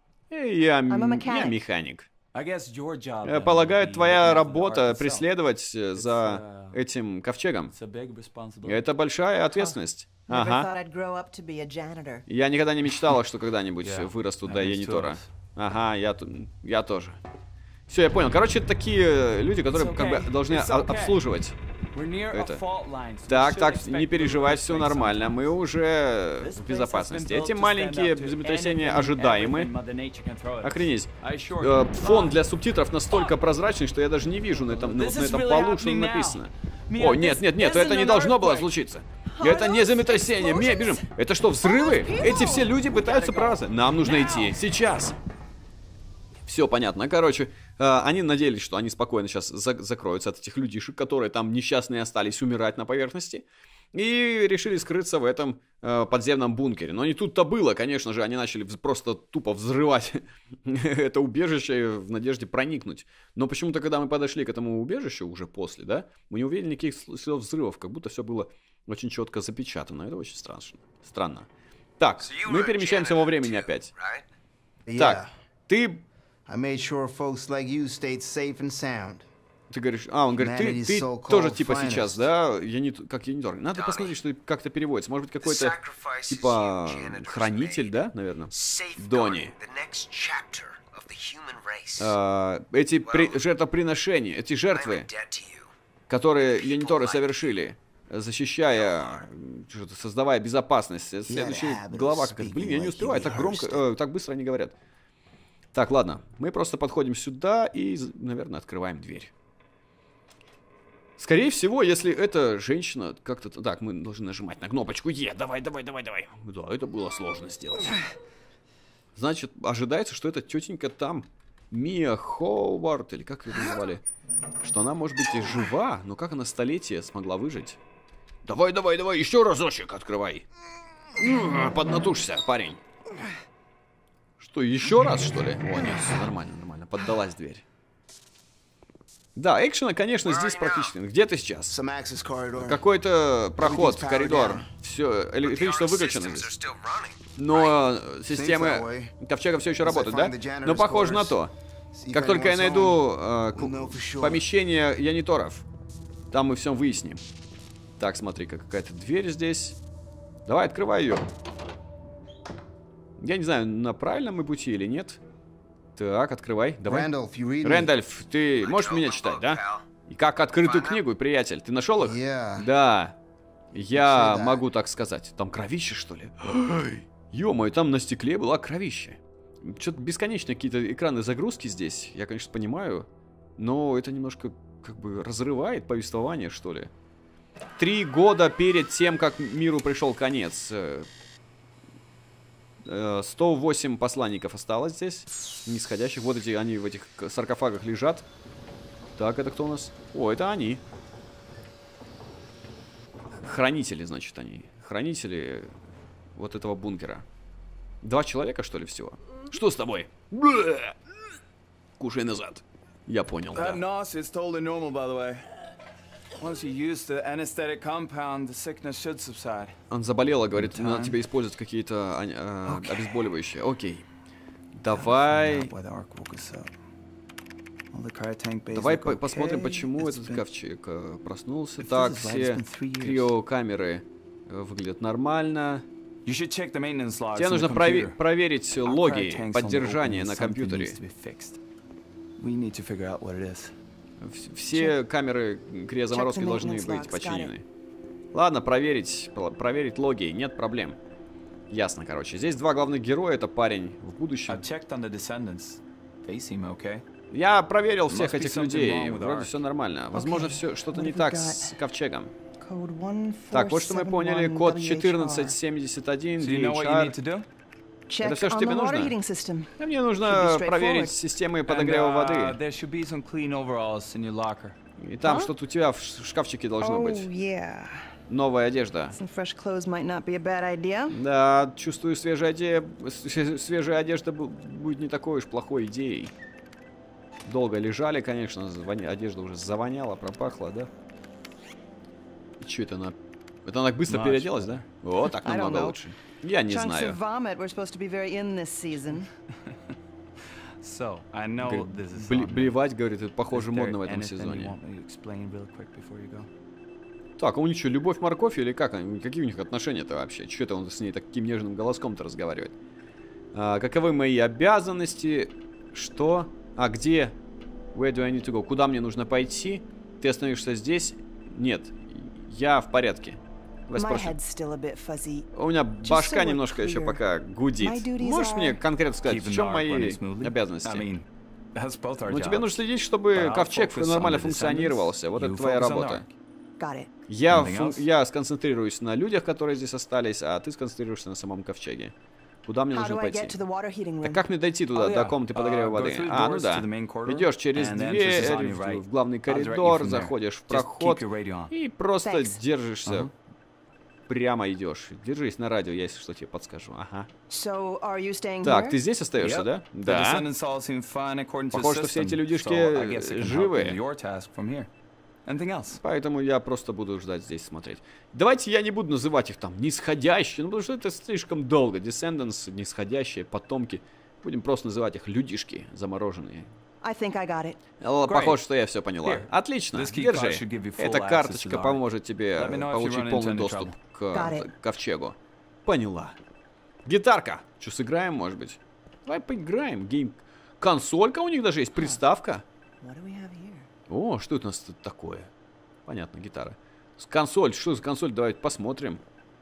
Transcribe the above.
Э, Я, я механик. Job Э, Полагаю, твоя работа преследовать э, за uh, этим ковчегом. Это большая ответственность. Ага. Я никогда не мечтала, что когда-нибудь вырасту до Янитора. Ага, я, я тоже. Все, я понял. Короче, это такие люди, которые It's как бы okay. должны okay. обслуживать. Это. Так, так, не переживай, все нормально. Мы уже в безопасности. Эти маленькие землетрясения ожидаемы. Охренеть. Э. Фон для субтитров настолько прозрачный, что я даже не вижу на этом, на, вот этом полу, что написано. О, нет, нет, нет, это не должно было случиться. Это не землетрясение. Мия, бежим. Это что, взрывы? Эти все люди пытаются прорваться. Нам нужно идти. Сейчас. Все понятно. Короче, э, они надеялись, что они спокойно сейчас закроются от этих людишек, которые там несчастные остались умирать на поверхности. И решили скрыться в этом э, подземном бункере. Но не тут-то было, конечно же, они начали просто тупо взрывать это убежище в надежде проникнуть. Но почему-то, когда мы подошли к этому убежищу уже после, да, мы не увидели никаких сл- следов взрывов, как будто все было очень четко запечатано. Это очень страшно. Странно. Так, мы перемещаемся во времени опять. Так, ты I made sure folks like you stayed safe and sound. Ты говоришь, а, он говорит, ты, ты тоже типа сейчас, да, я не, как я не торг. Надо Donnie. посмотреть, что как-то переводится. Может быть, какой-то, sacrifices типа, хранитель, made, да, наверное? Донни. А, эти при- жертвоприношения, эти жертвы, которые юниторы совершили, защищая, создавая безопасность. Следующая глава как speaking Блин, я не успеваю, так громко, э, так быстро они говорят. Так, ладно, мы просто подходим сюда и, наверное, открываем дверь. Скорее всего, если эта женщина как-то... Так, мы должны нажимать на кнопочку Е. Давай, давай, давай, давай. Да, это было сложно сделать. Значит, ожидается, что эта тетенька там, Мия Ховард, или как ее называли, что она, может быть, и жива, но как она столетие смогла выжить? Давай, давай, давай, еще разочек открывай. Поднатужься, парень. Что, еще раз, что ли? О, нет, все нормально, нормально. Поддалась дверь. Да, экшена, конечно, здесь практически. Где ты сейчас? Какой-то проход, коридор. Все, электричество выключено здесь. Но системы ковчега все еще работают, да? Ну, похоже на то. Как только я найду э, помещение яниторов, там мы все выясним. Так, смотри-ка, какая-то дверь здесь. Давай, открывай ее. Я не знаю, на правильном мы пути или нет. Так, открывай, давай. Рэндальф, ты можешь меня читать, да? И как открытую книгу, приятель. Ты нашел их? Yeah. Да. Я могу так сказать. Там кровище, что ли? Ё-моё, там на стекле была кровище. Что-то бесконечно какие-то экраны загрузки здесь. Я, конечно, понимаю. Но это немножко как бы разрывает повествование, что ли. Три года перед тем, как миру пришел конец. Э, э, 108 посланников осталось здесь. Нисходящих. Вот эти, они в этих саркофагах лежат. Так, это кто у нас? О, это они. Хранители, значит, они. Хранители вот этого бункера. Два человека, что ли, всего? Что с тобой? Кушай назад. Я понял, да. Он заболел, говорит, надо тебе использовать какие-то ань- э, обезболивающие. Окей. Давай, давай по- посмотрим, почему этот ковчег э, проснулся. Так, все криокамеры э, выглядят нормально. Тебе нужно прове- проверить логи поддержания open на компьютере. needs to be fixed. We need to figure out what it is. Все камеры криозаморозки должны быть починены. Ладно, проверить, про- проверить логи, нет проблем. Ясно, короче. Здесь два главных героя, это парень в будущем. Okay. Я проверил всех этих людей, вроде все нормально. Возможно, все что-то не так с ковчегом. Code 1 Так, вот что мы поняли, код 1471 So you know what you need to DHR. Это всё, что тебе нужно? А Мне нужно проверить системы подогрева uh, воды. Locker. И там что-то у тебя в шкафчике должно Oh, быть. yeah. Новая одежда. Да, чувствую, свежая, оде... све- свежая одежда бу- будет не такой уж плохой идеей. Долго лежали, конечно, одежда уже завоняла, пропахла, да? И что это она... Это она быстро переоделась, да? О, так намного лучше. Я не знаю. блевать, говорит, это похоже модно в этом сезоне. Так, а у них что, любовь, морковь или как? Какие у них отношения-то вообще? Что это он с ней таким нежным голоском-то разговаривает? А, каковы мои обязанности? Что? А где? Where do I need to go? Куда мне нужно пойти? Ты остановишься здесь? Нет. Я в порядке. Fuzzy. У меня башка немножко еще пока гудит. Можешь мне конкретно сказать, в чем мои обязанности? Ну, тебе нужно следить, чтобы ковчег нормально функционировался. Вот это твоя работа. Я, я сконцентрируюсь на людях, которые здесь остались, а ты сконцентрируешься на самом ковчеге. Куда мне нужно пойти? Так как мне дойти туда, Oh, до комнаты подогрева Uh, воды? А, ну да. Идешь через дверь your в- главный коридор, заходишь в проход и просто держишься. Прямо идешь. Держись на радио, я если что тебе подскажу. Ага. So, are you staying Так, here? ты здесь остаешься, Yep. да? Да. Похоже, что все эти людишки so else? Поэтому я просто буду ждать здесь смотреть. Давайте я не буду называть их там нисходящие, ну потому что это слишком долго. Descendants, нисходящие, потомки. Будем просто называть их людишки замороженные. I think I got it. Л- Great. Похоже, что я все поняла. Here. Отлично, держи. Эта карточка поможет тебе получить полный доступ к ковчегу. Поняла. Гитарка. Что, сыграем, может быть? Давай поиграем. Гейм... Консолька у них даже есть, приставка. О, что это у нас тут такое? Понятно, гитара. С- Консоль, что за консоль? Давайте посмотрим.